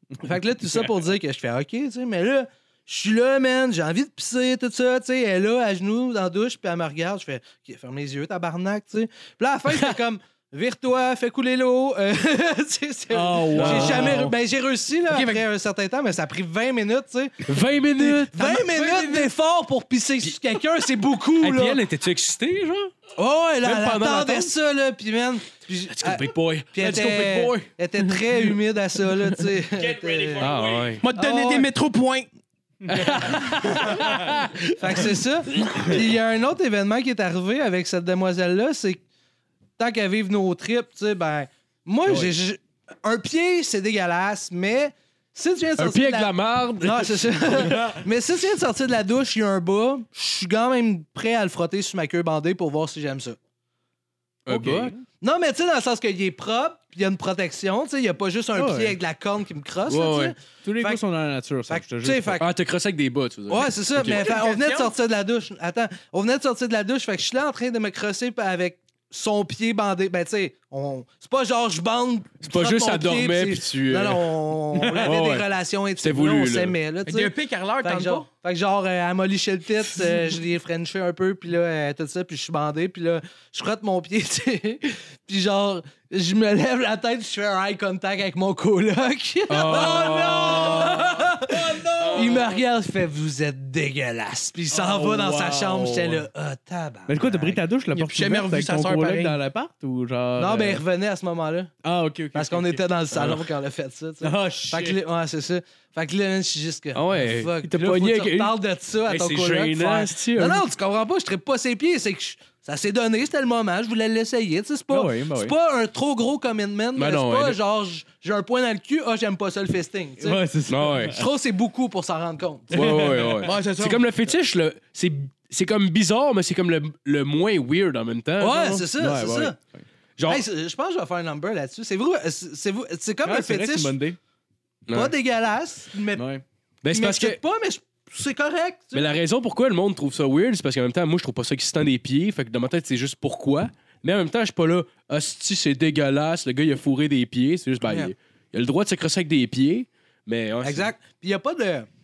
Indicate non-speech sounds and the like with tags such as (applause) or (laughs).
Fait que là, tout ça pour dire que je fais OK, tu sais, mais là, je suis là, man, j'ai envie de pisser, tout ça, tu sais. Elle est là, à genoux, dans la douche, puis elle me regarde, je fais OK, ferme les yeux, tabarnak, tu sais. Puis là, à la fin, (laughs) c'est comme. Vire-toi, fais couler l'eau. Euh, (laughs) tu sais, c'est- Ah, Oh, wow. J'ai jamais. re- Ben, j'ai réussi, là, après un certain temps, mais ça a pris 20 minutes, tu sais. 20 minutes. 20 minutes d'effort pour pisser sur quelqu'un, c'est beaucoup, Et puis elle, là. était-tu excitée, genre? Oh, elle, Même elle pendant attendait l'attente. ça, là, puis man. Puis, Let's elle- go, big boy. puis elle Let's go, était, big boy. elle était très humide à ça, là, tu sais. Ah, ouais. M'a donné Ah ouais. des métros points. Fait que c'est ça. Puis il y a un autre événement qui est arrivé avec cette demoiselle-là, c'est que tant qu'elle vive nos tripes, tu sais, ben, Ah moi, j'ai- j'ai. Un pied, c'est dégueulasse, mais si tu viens de Un sortir pied de avec de Ah, la marde. Non, c'est ça. (laughs) Mais si tu viens de sortir de la douche, il y a un bas, je suis quand même prêt à le frotter sur ma queue bandée pour voir si j'aime ça. Un bas. Non, mais tu sais, dans le sens qu'il est propre, puis il y a une protection, tu sais, il n'y a pas juste un Ouais. pied avec de la corne qui me crosse, Ouais, là, tu ouais. sais. Tous les Fait gars que- sont dans la nature, ça. Fait je que, te tu jure. sais, fait que- Ah, t'as crossé avec des bas, tu veux dire. Ouais, c'est ça, Ok. mais fait- on venait de Question. sortir de la douche. Attends, on venait de sortir de la douche, fait que je suis là en train de me crosser pa- avec son pied bandé. Ben, tu sais, on... c'est pas genre je bande. C'est pas juste elle dormait, puis tu. euh, Non, non, on, on avait (laughs) Ouais, ouais. des relations C'était intimes, là, voulu, on là. s'aimait, là, tu D'un sais. pic à l'heure, Fait que t'en genre, pas? fait que genre euh, elle m'a liché le tits, euh, je l'ai frenché un peu, puis là, euh, tout ça, puis je suis bandé, puis là, je frotte mon pied, (laughs) tu sais. Puis genre, je me lève la tête, je fais un eye contact avec mon coloc. (laughs) Oh, non! il me regarde, il fait « Vous êtes dégueulasse », puis il s'en Oh, va dans sa wow. chambre, j'étais là « Ah, tabac ». Mais quoi, t'as pris ta douche, la Il a porte plus jamais ouverte revu avec sa ton sœur coloc pareil. dans l'appart ou genre. Non, ben euh, il revenait à ce moment-là, Ah, ok, ok. parce ok, qu'on ok. était dans le salon quand on a fait (laughs) ça, tu sais. Ah, shit. Fait que là, ouais, c'est ça. Fait que là, man, je suis juste que. Ah ouais, fuck. il t'a Puis là, pogné faut que avec- tu parles de ça à Hey, ton c'est coloc. gênant, faire- c'est-tu, Non, un- non, tu comprends pas, je traite pas ses pieds, c'est que je- Ça s'est donné, c'était le moment, je voulais l'essayer. Tu sais, C'est pas, Ben oui, ben c'est oui. pas un trop gros commitment. mais non, c'est pas elle- genre j- j'ai un point dans le cul, ah, j'aime pas ça le festing. tu sais. Ouais, c'est ça. ouais. Je trouve que c'est beaucoup pour s'en rendre compte. Ah, Ouais, ouais, ouais, (laughs) ouais. Ouais, c'est ça. C'est comme le fétiche, là. C'est, c'est comme bizarre, mais c'est comme le, le moins weird en même temps. Ouais, genre. c'est ça, Ouais, c'est ouais, ça. Genre, Hey, c'est- je pense que je vais faire un number là-dessus. C'est vous, c'est c'est vous, Ah, c'est comme Ouais, le Ah, c'est vrai que fétiche, c'est une bonne idée. pas Ouais. dégueulasse, mais Ouais. ben, c'est mais parce que. pas, mais je- c'est correct. tu Mais la raison pourquoi le monde trouve ça weird, c'est parce qu'en même temps, moi, je trouve pas ça excitant des pieds. Fait que dans ma tête, c'est juste pourquoi. Mais en même temps, je suis pas là. Hostie, c'est dégueulasse. Le gars, il a fourré des pieds. C'est juste, ben, Ouais. il, il a le droit de se crosser avec des pieds. Mais. ouais, sais. c'est- Exact. Puis il n'y a pas de.